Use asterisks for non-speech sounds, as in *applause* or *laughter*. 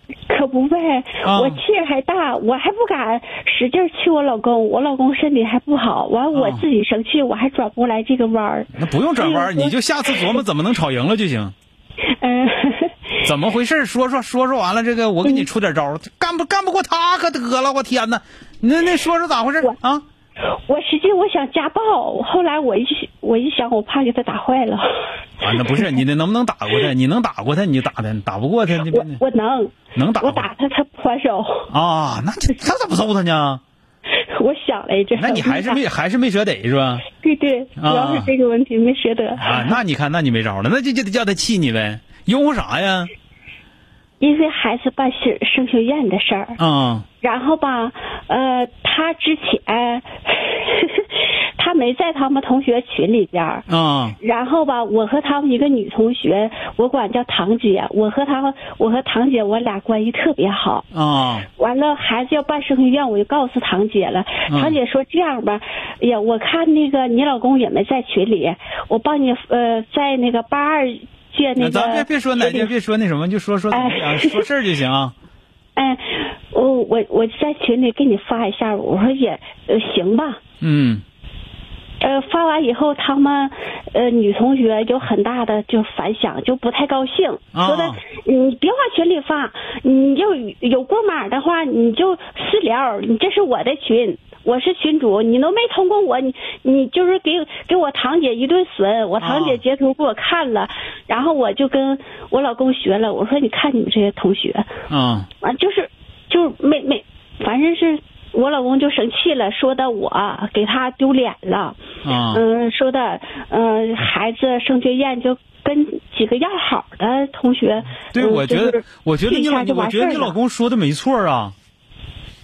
可不呗，啊我气儿还大，我还不敢使劲儿气我老公，我老公身体还不好，完我啊自己生气，我还转不过来这个弯儿。 *laughs* 那不用转弯儿，哎呦你就下次琢磨怎么能吵赢了就行。嗯，怎么回事？说说说说完了，这个我给你出点招儿，干不干不过他可得了，我天哪！那那说说咋回事我啊？我实际我想家暴，后来我一我一想，我怕给他打坏了。啊，那不是你那能不能打过他？你能打过他你就打他，你打不过他那我边我能，能嗯打过我打他，他不还手。啊？那这他咋不揍他呢？ *laughs* 我想了一阵，那你还是没还是没舍得是吧？ *laughs* 对对，主要是这个问题没舍得啊，那你看那你没招儿了，那就就得叫他气你呗，拥护啥呀？ *laughs* 因为孩子办事升学院的事儿，啊、然后吧，呃，他之前 *laughs* 他没在他们同学群里边儿。啊、然后吧，我和他们一个女同学，我管叫堂姐。我和她，我和堂姐，我俩关系特别好。啊、完了，孩子要办升学院，我就告诉堂姐了。嗯堂姐说这样吧，哎呀，我看那个你老公也没在群里，我帮你呃，在那个八二届那个，咱别别说哪件，别说那什么，就说说怎么样，哎说事儿就行啊。哎，我我我在群里给你发一下，我说也、呃、行吧。嗯，呃，发完以后，他们呃女同学有很大的就反响，就不太高兴，啊说的你别往群里发，你就有过码的话你就呃私聊，你这是我的群，我是群主，你都没通过我，你你就是给给我堂姐一顿损，我堂啊姐截图给我看了，然后我就跟我老公学了，我说你看你们这些同学，啊、完就是就是没没，反正是我老公就生气了，说的我给他丢脸了。啊、嗯，说的，嗯、孩子升学宴就跟几个要好的同学，对，嗯我觉就得是，我觉得聚一你老下就，我完觉事得儿你老了。公说的没错啊。